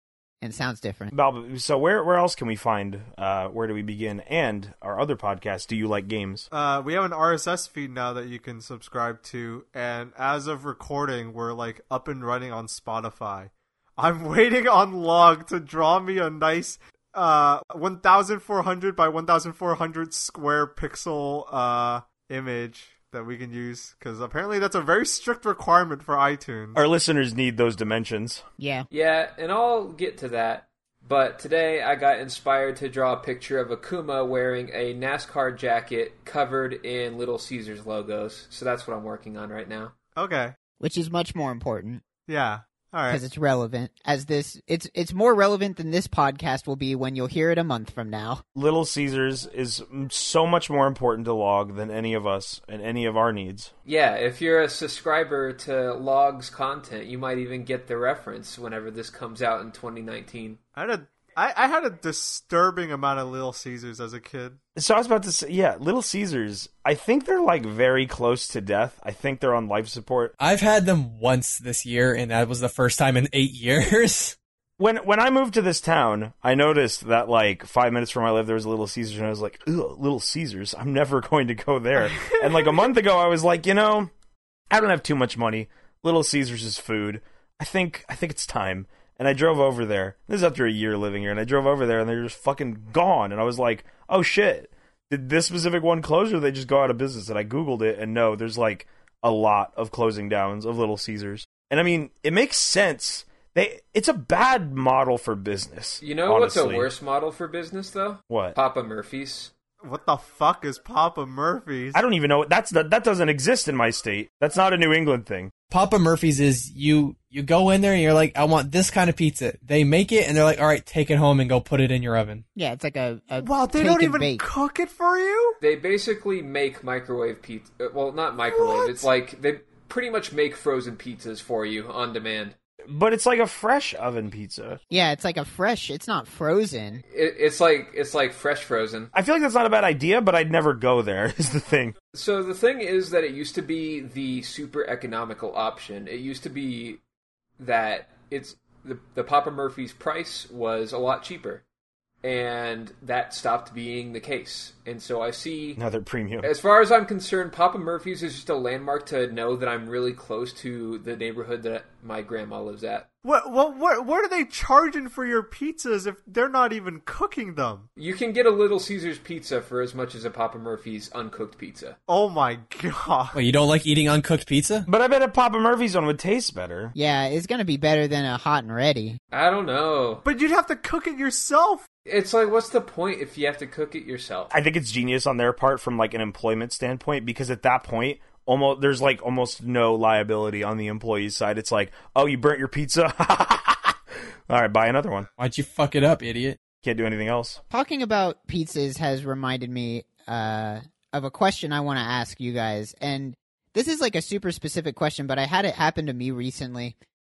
and sounds different. Bob, so where where else can we find uh where do we begin and our other podcast? Do you like games? Uh, we have an RSS feed now that you can subscribe to, and as of recording, we're like up and running on Spotify. I'm waiting on Log to draw me a nice uh 1400 by 1400 square pixel uh image that we can use because apparently that's a very strict requirement for iTunes. Our listeners need those dimensions. Yeah. Yeah, and I'll get to that. But today I got inspired to draw a picture of Akuma wearing a NASCAR jacket covered in Little Caesars logos. So that's what I'm working on right now. Okay, Which is much more important yeah, all because right. it's relevant. As this, it's it's more relevant than this podcast will be when you'll hear it a month from now. Little Caesars is m- so much more important to log than any of us and any of our needs. Yeah, if you're a subscriber to Log's content, you might even get the reference whenever this comes out in 2019. I had a I, I had a disturbing amount of Little Caesars as a kid. So I was about to say, yeah, Little Caesars. I think they're like very close to death. I think they're on life support. I've had them once this year, and that was the first time in eight years. When when I moved to this town, I noticed that like five minutes from where I lived, there was a Little Caesars, and I was like, "Ugh, Little Caesars. I'm never going to go there." and like a month ago, I was like, you know, I don't have too much money. Little Caesars is food. I think I think it's time. And I drove over there. This is after a year living here, and I drove over there, and they're just fucking gone. And I was like, oh shit, did this specific one close, or they just go out of business? And I googled it, and no, there's like a lot of closing downs of Little Caesars. And I mean, it makes sense. They, it's a bad model for business. You know what's honestly. a worse model for business, though? What? Papa Murphy's. What the fuck is Papa Murphy's? I don't even know. That's the, that doesn't exist in my state. That's not a New England thing. Papa Murphy's is you you go in there and you're like, I want this kind of pizza. They make it and they're like, all right, take it home and go put it in your oven. Yeah, it's like a, a Wow, they take don't and even bake. cook it for you? They basically make microwave pizza. uh, Well, not microwave. What? It's like they pretty much make frozen pizzas for you on demand. But it's like a fresh oven pizza. yeah, it's like a fresh. It's not frozen. It, it's like it's like fresh frozen. I feel like that's not a bad idea, but I'd never go there. Is the thing. So the thing is that it used to be the super economical option. It used to be that it's the, the Papa Murphy's price was a lot cheaper, and that stopped being the case. And so I see Another premium. As far as I'm concerned, Papa Murphy's is just a landmark to know that I'm really close to the neighborhood that my grandma lives at. What, what, what, what are they charging for your pizzas if they're not even cooking them? You can get a Little Caesars pizza for as much as a Papa Murphy's uncooked pizza. Oh my god. Wait, you don't like eating uncooked pizza? But I bet a Papa Murphy's one would taste better. Yeah, it's gonna be better than a hot and ready. I don't know. But you'd have to cook it yourself. It's like, what's the point if you have to cook it yourself? I think it's genius on their part from like an employment standpoint because at that point, almost there's like almost no liability on the employee's side. It's like, oh, you burnt your pizza. All right, buy another one. Why'd you fuck it up, idiot? Can't do anything else. Talking about pizzas has reminded me uh, of a question I want to ask you guys, and this is like a super specific question, but I had it happen to me recently.